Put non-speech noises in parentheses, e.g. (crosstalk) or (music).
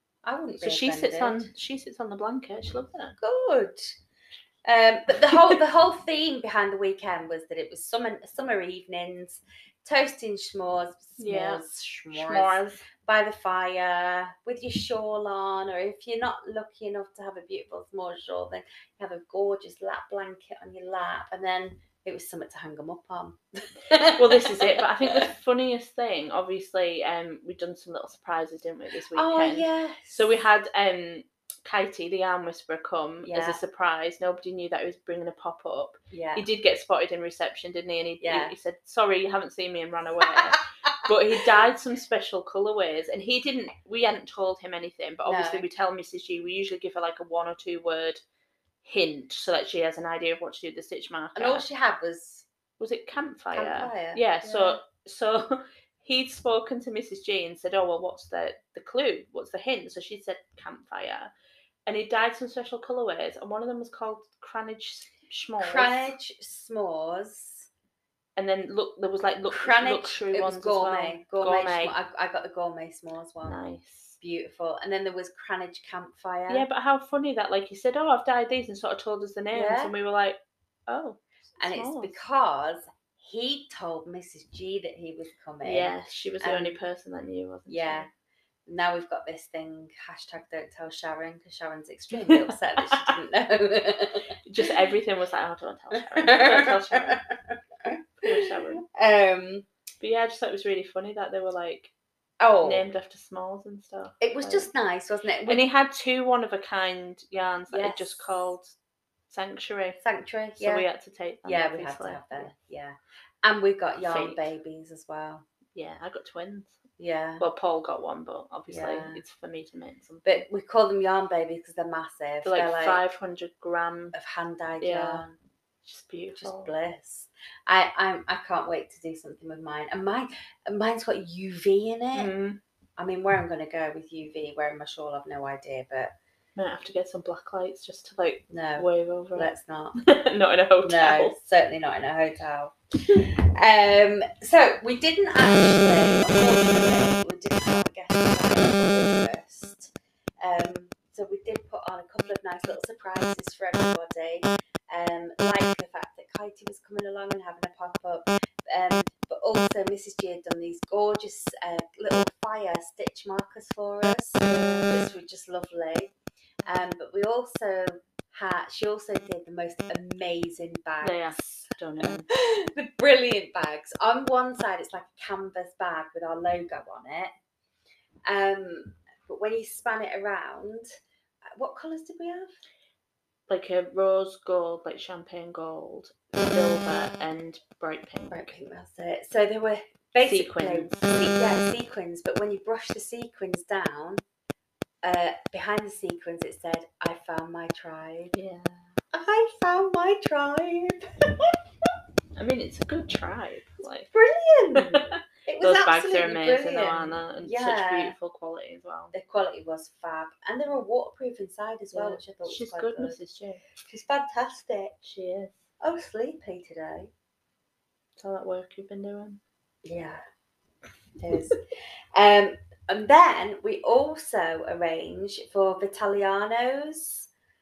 I wouldn't So be she sits offended. on she sits on the blanket. She loves it. good. Um, but the whole the whole theme behind the weekend was that it was summer summer evenings, toasting s'mores, s'mores, Yeah. s'mores, by the fire with your shawl on, or if you're not lucky enough to have a beautiful s'more shawl, then you have a gorgeous lap blanket on your lap, and then it was something to hang them up on. (laughs) Well, this is (laughs) it. But I think the funniest thing, obviously, um, we've done some little surprises, didn't we, this weekend? oh yes. So we had um Katie, the arm whisperer, come Yeah. as a surprise. Nobody knew that he was bringing a pop up. yeah. He did get spotted in reception, didn't he? And he, he- Yeah. he said, "Sorry, you haven't seen me," and ran away. but he dyed some special colorways, and he didn't. We hadn't told him anything, but obviously No. we tell Mrs. G. We usually give her like a one or two word hint so that she has an idea of what to do with the stitch marker. And all she had was was it campfire? campfire. yeah, so so (laughs) he'd spoken to Mrs. G and said, Oh well what's the the clue? What's the hint? So she said campfire. And he dyed some special colourways and one of them was called Cranage Schmalls. Cranage s'mores. And then look there was like look Cranage, luxury it ones was gourmet, as well. gourmet. s'more. I, I got the gourmet s'mores one. Nice. Beautiful. And then there was Cranage campfire. Yeah, but how funny that like he said, Oh, I've dyed these and sort of told us the names Yeah. and we were like, Oh and s'mores." it's because he told Mrs. G that he was coming. Yeah, she was the um, only person that knew, wasn't she? Yeah. Now we've got this thing hashtag don't tell Sharon because Sharon's extremely upset that she Just everything was like, Oh, don't tell Sharon. (laughs) didn't Don't (laughs) tell Sharon. know. Poor Sharon. um. But yeah, I just thought it was really funny that they were like Oh, named after smalls and stuff. it was like- just nice, wasn't it? and he had two one of a kind yarns that he just Yes. called Sanctuary. Sanctuary. So Yeah. we had to take them. yeah, we have to obviously. have that. Yeah. And we've got yarn Fake. babies as well. Yeah, I got twins. Yeah. Well, Paul got one, but obviously Yeah. it's for me to make some. But we call them yarn babies because they're massive. They're like, 500 gram, of hand dyed Yeah. Oh. yarn. just Oh, just beautiful. bliss. I I'm, I can't wait to do something with mine. And mine mine's got UV in it. Mm, I mean, where I'm going to go with UV wearing my shawl, I've no idea. But might have to get some black lights just to like no, wave over it. let's not. (laughs) Not in a hotel. No, certainly not in a hotel. um, so we didn't actually, unfortunately, we didn't have a guest arrive first. Um, so we did put on a couple of nice little surprises for everybody. Um, like the fact that Katie was coming along and having a pop up. Um, but also Mrs. G had done these gorgeous uh, little fire stitch markers for us, which we just Um, did the most amazing bags. They are stunning. (laughs) the brilliant bags. On one side, it's like a canvas bag with our logo on it. Um, but when you span it around, uh, what colours did we have? Like a rose gold, like champagne gold, silver, and bright pink. Bright pink, that's it. So there were basically Sequins. se- yeah, sequins. But when you brush the sequins down, uh, behind the sequins, it said, "I found my tribe." Yeah. I found my tribe. I mean, it's a good tribe. Like (laughs) Brilliant. (laughs) It was those bags absolutely are amazing, though, brilliant. aren't they? And Yeah. such beautiful quality as well. The quality was fab, and they were waterproof inside as well, Yeah. which I thought She's was quite good, Mrs. J. She's fantastic. She is. I was sleepy today. It's all that work you've been doing. Yeah, it is. um, and then we also arrange for Vitaliano's,